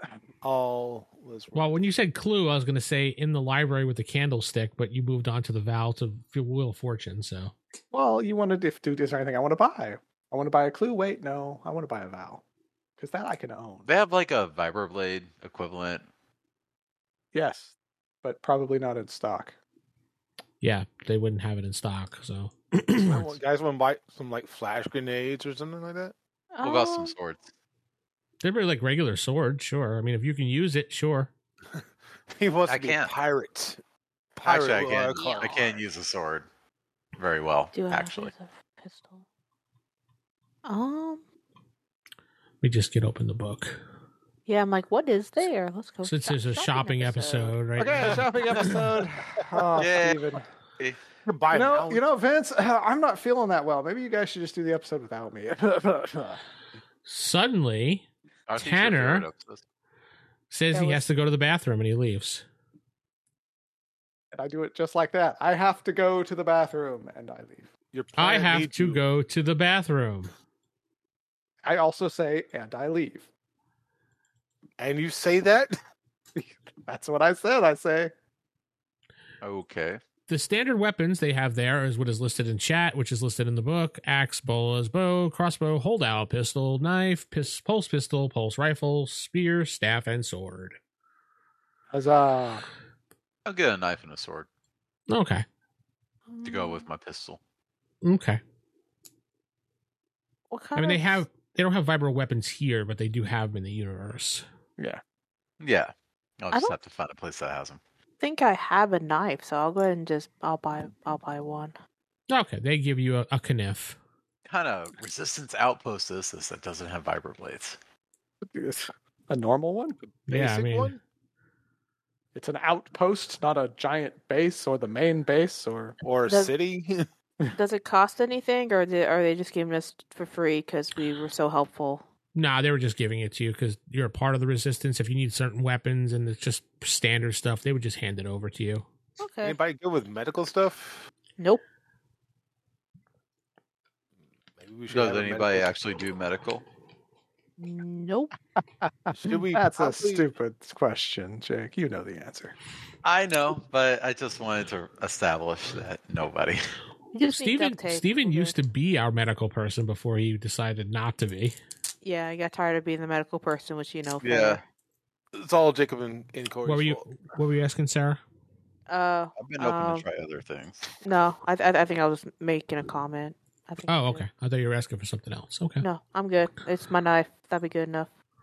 all. Was Well, when you said clue, I was going to say in the library with the candlestick, but you moved on to the vowel to feel Wheel of Fortune. So Well, you want to if do is there anything I want to buy? I want to buy a clue. Wait, no, I want to buy a vowel because that I can own. They have like a vibroblade equivalent. Yes, but probably not in stock. yeah, they wouldn't have it in stock. So I want- guys want to buy some like flash grenades or something like that? What about some Um, swords? they're really like regular sword. Sure. I mean, if you can use it, sure. He wants I to be can't. a pirate. Actually, I with a can't. car. I can't use a sword very well. Do I have actually, to use a pistol? Um. Let me just get open the book Yeah, I'm like, what is there? Let's go. since shop- there's a shopping episode, right? Okay, now. shopping episode. Ah, oh, Yay. Steven. You can buy You an know, ounce. you know, Vince, I'm not feeling that well. Maybe you guys should just do the episode without me. Suddenly Aren't these your Tanner. favorite episodes? says That he was- has to go to the bathroom and he leaves. and I do it just like that. I have to go to the bathroom and I leave. Your I planet have needs to you. go to the bathroom. I also say and I leave. and you say that. That's what I said. I say Okay. The standard weapons they have there is what is listed in chat, which is listed in the book: axe, bolas, bow, crossbow, holdout, pistol, knife, pis- pulse pistol, pulse rifle, spear, staff, and sword. huzzah. I'll get a knife and a sword Okay, to go Mm. Um, with my pistol. okay. What kind I mean, they of- have they don't have vibro weapons here, but they do have them in the universe. Yeah. I'll I just don't- have to find a place that has them. think I have a knife, so I'll go ahead and just I'll buy I'll buy one. Okay, they give you a, a kniff. kind of resistance outpost is this that doesn't have vibra blades? It's a normal one. yeah, I Basic mean, one? It's an outpost, not a giant base or the main base or or Does- city? Does it cost anything, or they, are they just giving us for free because we were so helpful? nah, they were just giving it to you because you're a part of the resistance. If you need certain weapons and it's just standard stuff, they would just hand it over to you. Okay. Anybody good with medical stuff? Nope. Maybe we should Does have a anybody medical- actually do medical? Nope. Should we That's a probably- stupid question, Jake. You know the answer. I know, but I just wanted to establish that nobody. You just need Steven, duct tape. Steven Okay. used to be our medical person before he decided not to be. Yeah, I got tired of being the medical person, which you know. Yeah. It's all Jacob and, and Corey's What were you? fault. What were you asking, Sarah? fair. Uh, I've been open Um, to try other things. no, I, I, I think I was making a comment. I think Oh, I'm good. okay. I thought you were asking for something else. Okay. No, I'm good. It's my knife. That'd be good enough.